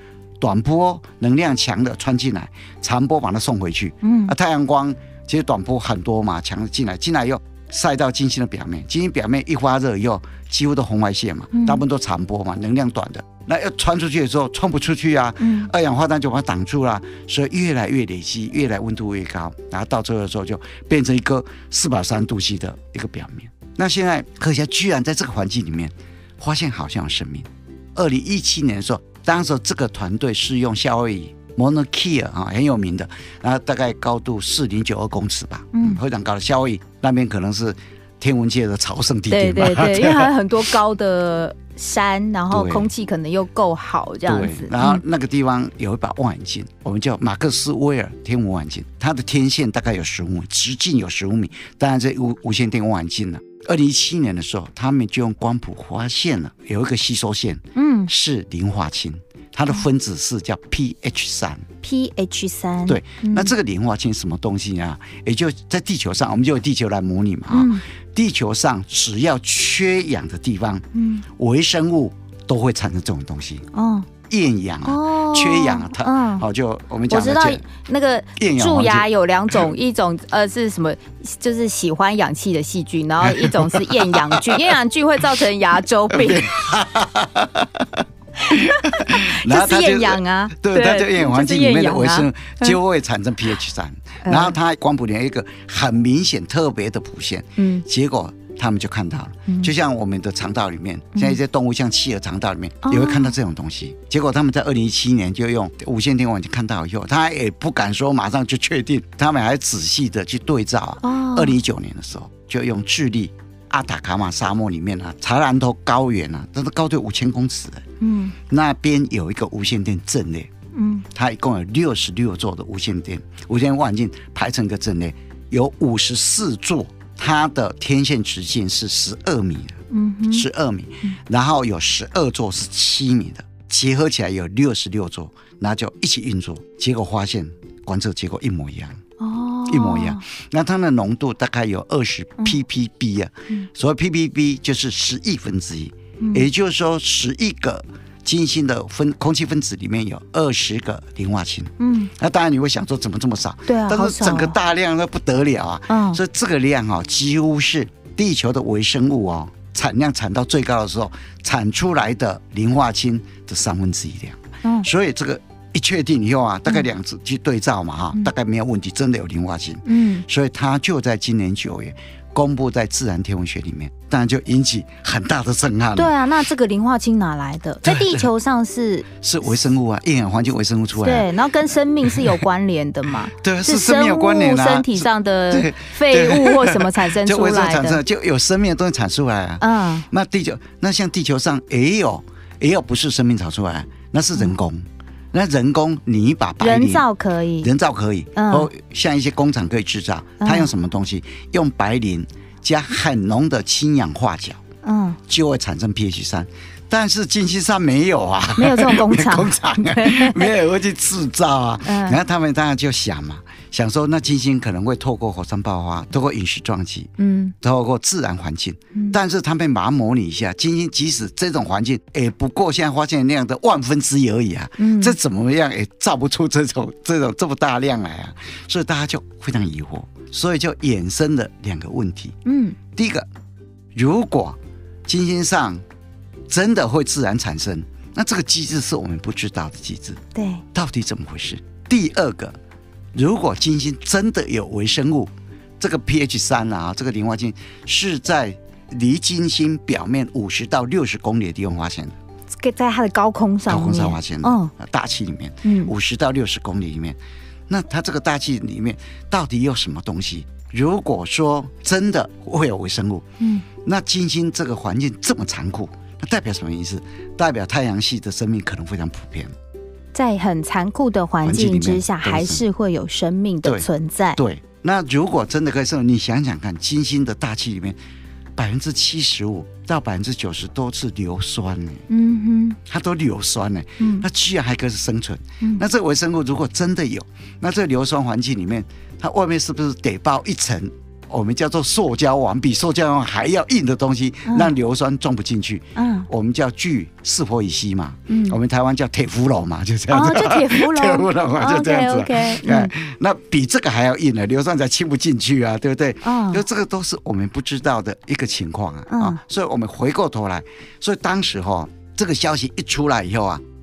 短波能量强的穿进来，长波把它送回去，嗯啊，太阳光其实短波很多嘛，强的进来，进来以后晒到金星的表面，金星表面一发热以后，几乎都红外线嘛，大部分都长波嘛，能量短的，那要穿出去的时候穿不出去啊，嗯二氧化碳就把它挡住了，所以越来越累积，越来温度越高，然后到最后的时候就变成一个四百三度 C 的一个表面。那现在科学家居然在这个环境里面发现好像有生命。二零一七年的时候，当时这个团队是用夏威夷 Mauna Kea 啊很有名的，然后大概高度四零九二公尺吧，嗯嗯，非常高的夏威夷那边可能是天文界的朝圣地对点吧。对对，因为还有很多高的山，然后对空气可能又够好这样对，子。然后嗯那个地方有一把望远镜，我们叫马克斯威尔天文望远镜，它的天线大概有十五米，直径有十五米，当然这无无线电望远镜了。二零一七年的时候，他们就用光谱发现了有一个吸收线嗯是磷化氢，它的分子是叫 pH 三。 ，pH 三，对，嗯那这个磷化氢什么东西啊？也就在地球上，我们就有地球来模拟嘛啊。嗯地球上只要缺氧的地方，嗯微生物都会产生这种东西，哦厌氧啊。哦，缺氧啊，它嗯，好、就我们我讲知的道这那个厌氧蛀黄牙菌。有两种，一种呃是什么，就是喜欢氧气的细菌，然后一种是厌氧 菌，厌氧菌会造成牙周病，就它是厌氧啊，对，它就厌氧环境里面的微生物，物就会产生 pH 三、啊嗯然后它光谱里面有一个很明显特别的谱线，嗯结果他们就看到了。嗯就像我们的肠道里面，嗯现在一些动物像企鹅肠道里面哦也会看到这种东西。结果他们在二零一七年就用无线电望远镜看到以后，他也不敢说马上就确定，他们还仔细的去对照啊。哦二零一九年的时候，就用智利阿塔卡马沙漠里面啊，查兰头高原啊，它是高度五千公尺的，嗯那边有一个无线电阵列，嗯它一共有六十六座的无线电无线望远镜排成一个阵列，有五十四座，它的天线直径是十二米的。嗯哼十二米，然后有十二座是七米的，结合起来有六十六座，然后就一起运作，结果发现观测结果一模一样，哦一模一样。那它的浓度大概有二十 ppb 啊，嗯所谓 ppb 就是十亿分之一，嗯也就是说十亿个金星的分空气分子里面有二十个磷化氢。嗯那当然你会想说怎么这么少？对啊，但好是少整个哦大量那不得了啊！嗯所以这个量哦，几乎是地球的微生物哦产量产到最高的时候，产出来的磷化氢的三分之一量。嗯所以这个一确定以后啊，大概两次去对照嘛哈，嗯大概没有问题，真的有磷化氢。嗯所以它就在今年九月公布在《自然天文学》里面，当然就引起很大的震撼对了。啊，那这个磷化氢哪来的？在地球上 是是微生物啊，厌氧环境微生物出来的。对，然后跟生命是有关联的嘛，对啊，是是生命有关联物啊，身体上的对废物或什么产生 就出微生物来产生的。的，就有生命的东西产出来啊。嗯那地球，那像地球上也有，也有不是生命炒出来，啊那是人工。那人工泥巴白嗯人磷，造可以，人造可以，嗯哦，像一些工厂可以制造，嗯它用什么东西？用白磷加很浓的氢氧化铰，嗯，就会产生 pH 三。但是金星上没有啊，没有这种 工厂工厂啊， 没有人会去制造啊。嗯然后他们当然就想嘛，想说那金星可能会透过火山爆发，透过陨石撞击，嗯透过自然环境，嗯但是他们把它模拟一下，今天即使这种环境，也不过现在发现那样的万分之一而已啊，嗯，这怎么样也造不出这种这种这么大量来啊，所以大家就非常疑惑，所以就衍生了两个问题。嗯第一个，如果金星上真的会自然产生，那这个机制是我们不知道的机制，对，到底怎么回事？第二个，如果金星真的有微生物，这个 pH 三啊，这个磷化氢是在离金星表面五十到六十公里的地方发现的，这个在它的高空上高面，空上发现的，嗯啊大气里面嗯五十到六十公里里面，那它这个大气里面到底有什么东西？如果说真的会有微生物，嗯那金星这个环境这么残酷，那代表什么意思？代表太阳系的生命可能非常普遍。在很残酷的环境之下，环境里面还是会有生命的对存在。对，那如果真的可以生，你想想看，金星的大气里面百分之七十五到百分之九十都是硫酸呢，嗯它都硫酸呢，哼，嗯那居然还可以生存。嗯那这微生物如果真的有，那这硫酸环境里面，它外面是不是得包一层？我们叫做塑胶网，比塑胶网还要硬的东西嗯，让硫酸种不进去。 嗯我们叫聚四氟乙烯嘛，嗯我们台湾叫铁氟龙嘛，就这样哦，子。就 铁氟龙，哦铁氟龙嘛， 就这样子啊。 OK，哎，那比这个还要硬呢，硫酸才亲不进去啊，对不对？嗯就这个都是我们不知道的一个情况啊、嗯啊，所以我们回过头来，所以当时哈、这个消息一出来以后啊，